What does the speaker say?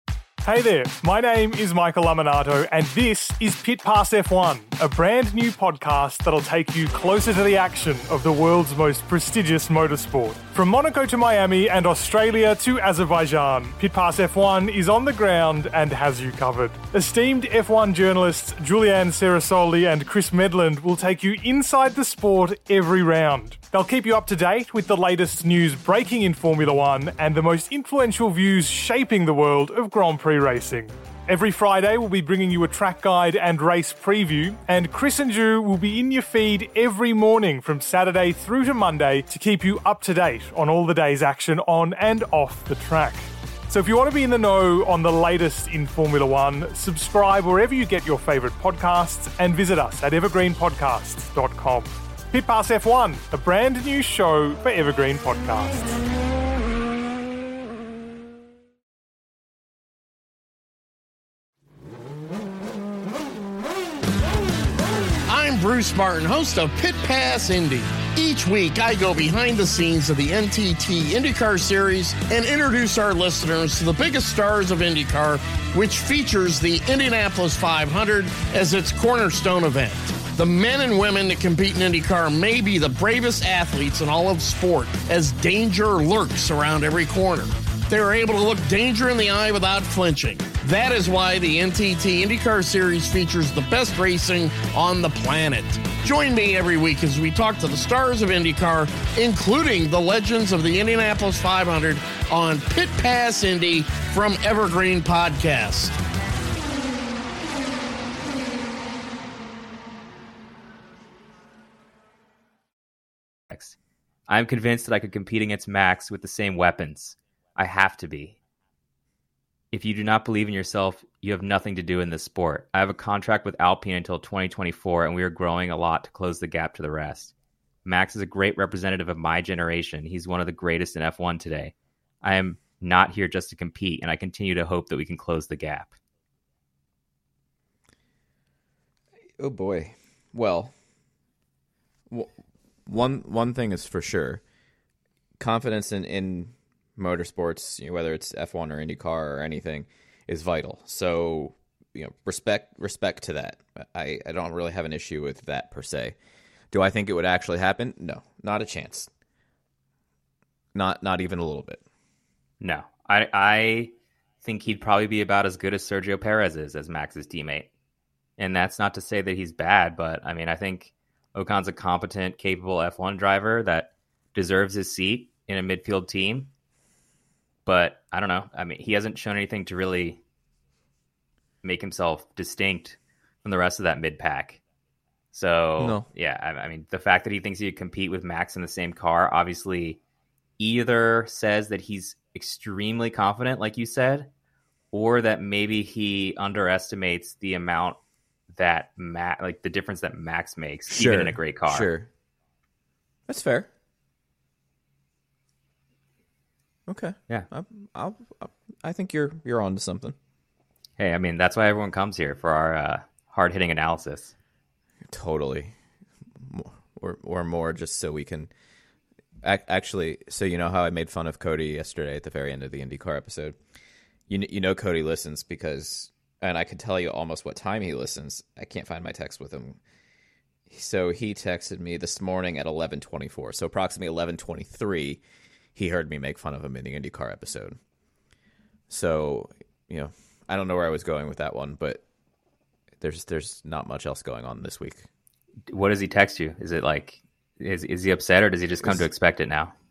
Hey there, my name is Michael Laminato, and this is Pit Pass F1, a brand new podcast that'll take you closer to the action of the world's most prestigious motorsport. From Monaco to Miami and Australia to Azerbaijan, Pit Pass F1 is on the ground and has you covered. Esteemed F1 journalists Julianne Cerasoli and Chris Medland will take you inside the sport every round. They'll keep you up to date with the latest news breaking in Formula One and the most influential views shaping the world of Grand Prix racing. Every Friday, we'll be bringing you a track guide and race preview, and Chris and Drew will be in your feed every morning from Saturday through to Monday to keep you up to date on all the day's action on and off the track. So if you want to be in the know on the latest in Formula One, subscribe wherever you get your favourite podcasts and visit us at evergreenpodcasts.com. Pit Pass F1, a brand new show for Evergreen Podcasts. Bruce Martin, host of Pit Pass Indy. Each week, I go behind the scenes of the NTT IndyCar Series and introduce our listeners to the biggest stars of IndyCar, which features the Indianapolis 500 as its cornerstone event. The men and women that compete in IndyCar may be the bravest athletes in all of sport, as danger lurks around every corner. They are able to look danger in the eye without flinching. That is why the NTT IndyCar Series features the best racing on the planet. Join me every week as we talk to the stars of IndyCar, including the legends of the Indianapolis 500 on Pit Pass Indy from Evergreen Podcast. I'm convinced that I could compete against Max with the same weapons. I have to be. If you do not believe in yourself, you have nothing to do in this sport. I have a contract with Alpine until 2024, and we are growing a lot to close the gap to the rest. Max is a great representative of my generation. He's one of the greatest in F1 today. I am not here just to compete, and I continue to hope that we can close the gap. Oh boy. Well, one one thing is for sure: confidence in in motorsports, you know, whether it's F one or IndyCar or anything, is vital. So you know, respect respect to that. I I don't really have an issue with that per se. Do I think it would actually happen? No, not a chance. Not not even a little bit. No, I I think he'd probably be about as good as Sergio Perez is as Max's teammate. And that's not to say that he's bad, but I mean, I think Ocon's a competent, capable F1 driver that deserves his seat in a midfield team. But I don't know. I mean, he hasn't shown anything to really make himself distinct from the rest of that mid pack. So, No. yeah, I, I mean, the fact that he thinks he could compete with Max in the same car obviously either says that he's extremely confident, like you said, or that maybe he underestimates the amount that Max, like the difference that Max makes, even in a great car. Sure. That's fair. Okay. Yeah. I, I'll, I'll, I think you're you're on to something. Hey, I mean, that's why everyone comes here for our uh, hard hitting analysis. Totally. Or or more just so we can actually so you know how I made fun of Cody yesterday at the very end of the IndyCar episode. You you know Cody listens because and I can tell you almost what time he listens. I can't find my text with him. So he texted me this morning at 11:24. So approximately 11:23 he heard me make fun of him in the IndyCar episode. So, you know, I don't know where I was going with that one, but there's there's not much else going on this week. What does he text you? Is it like, is, is he upset or does he just come to expect it now?